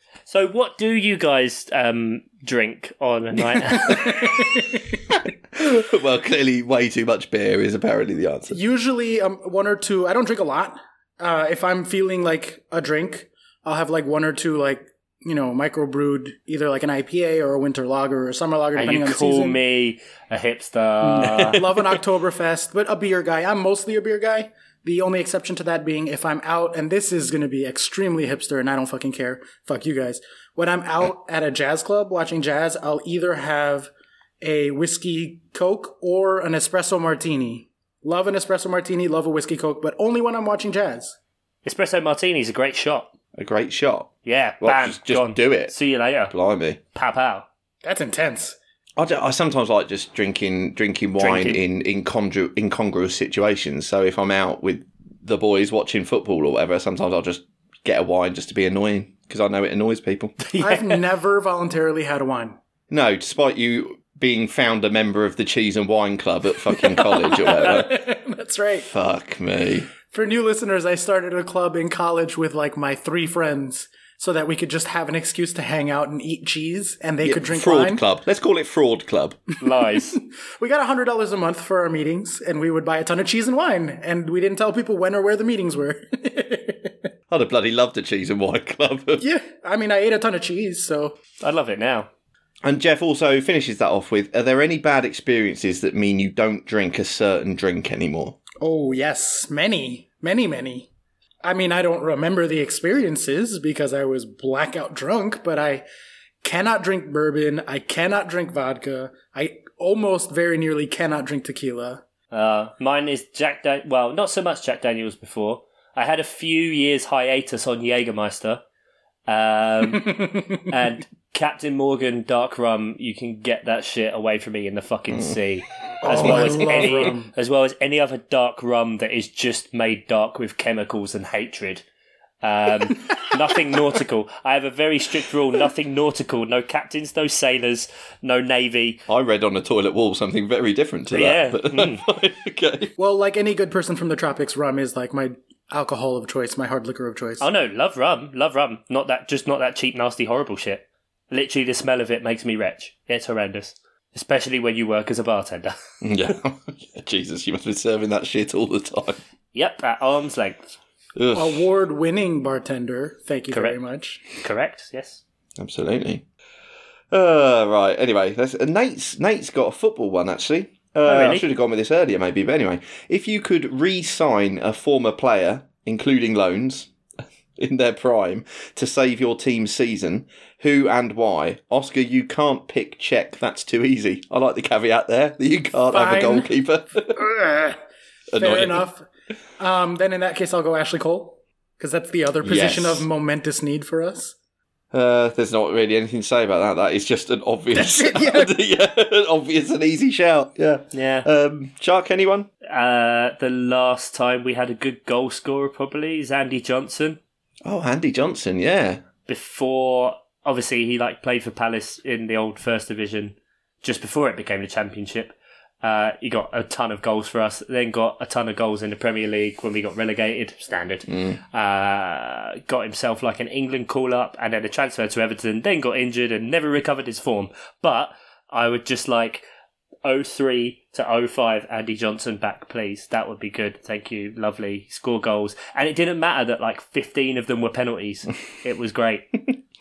So, what do you guys um, drink on a night? out? well, clearly, way too much beer is apparently the answer. Usually, um, one or two. I don't drink a lot. Uh, if I'm feeling like a drink, I'll have like one or two, like, you know, microbrewed, either like an IPA or a winter lager or a summer lager, and depending you on the call season. me a hipster. Love an Oktoberfest, but a beer guy. I'm mostly a beer guy. The only exception to that being if I'm out, and this is going to be extremely hipster, and I don't fucking care. Fuck you guys. When I'm out at a jazz club watching jazz, I'll either have a whiskey coke or an espresso martini. Love an espresso martini, love a whiskey coke, but only when I'm watching jazz. Espresso martini's a great shot. A great shot. Yeah, Well, bam, just- just gone. do it. See you later. Blimey. Pow pow. That's intense. I, don't- I sometimes like just drinking drinking wine Drinking. in incongru- incongruous situations. So if I'm out with the boys watching football or whatever, sometimes I'll just get a wine just to be annoying because I know it annoys people. I've never voluntarily had one. No, despite you being found a member of the cheese and wine club at fucking college or whatever. That's right. Fuck me. For new listeners, I started a club in college with like my three friends so that we could just have an excuse to hang out and eat cheese and they could drink fraud wine. club. Let's call it fraud club. Lies. We got $100 a month for our meetings and we would buy a ton of cheese and wine and we didn't tell people when or where the meetings were. I'd have bloody loved a cheese and wine club. yeah, I mean, I ate a ton of cheese, so I love it now. And Jeff also finishes that off with Are there any bad experiences that mean you don't drink a certain drink anymore? Oh, yes. Many, many, many. I mean, I don't remember the experiences because I was blackout drunk, but I cannot drink bourbon. I cannot drink vodka. I almost very nearly cannot drink tequila. Uh, mine is Jack. Dan- well, not so much Jack Daniels before. I had a few years hiatus on Jägermeister, um, and Captain Morgan Dark Rum. You can get that shit away from me in the fucking sea, as Oh, well I as love any, rum. as well as any other dark rum that is just made dark with chemicals and hatred. Um, nothing nautical. I have a very strict rule: nothing nautical. No captains, no sailors, no navy. I read on a toilet wall something very different to that. Yeah, But, hmm. okay. well, like any good person from the tropics, rum is like my alcohol of choice, my hard liquor of choice. Oh no, love rum, love rum. Not that, just not that cheap, nasty, horrible shit. Literally, the smell of it makes me retch. It's horrendous, especially when you work as a bartender. Yeah. Yeah, Jesus, you must be serving that shit all the time. yep, at arm's length. Ugh, Award winning bartender. Thank you very Correct. much. Correct. Yes. Absolutely. Uh, right. Anyway, that's, uh, Nate's Nate's got a football one actually. Uh, I Oh, really? should have gone with this earlier, maybe. But anyway, if you could re-sign a former player, including loans, in their prime, to save your team's season, who and why? Oscar, you can't pick Czech. That's too easy. I like the caveat there that you can't have Fine. a goalkeeper. Fair Annoying. enough. Um, then in that case, I'll go Ashley Cole because that's the other position Yes. of momentous need for us. Uh, there's not really anything to say about that. That is just an obvious, That's yeah, an obvious and easy shout. Yeah. Yeah. Um, Shark, anyone? Uh, the last time we had a good goal scorer, probably is Andy Johnson. Oh, Andy Johnson, yeah. Before, obviously, he like played for Palace in the old First Division. Just before it became the Championship, uh, he got a ton of goals for us. Then got a ton of goals in the Premier League when we got relegated. Standard. uh, got himself like an England call up and then a transfer to Everton, then got injured and never recovered his form. But I would just like 03 to 05 Andy Johnson back, please. That would be good. Thank you. Lovely. Score goals. And it didn't matter that like 15 of them were penalties. it was great.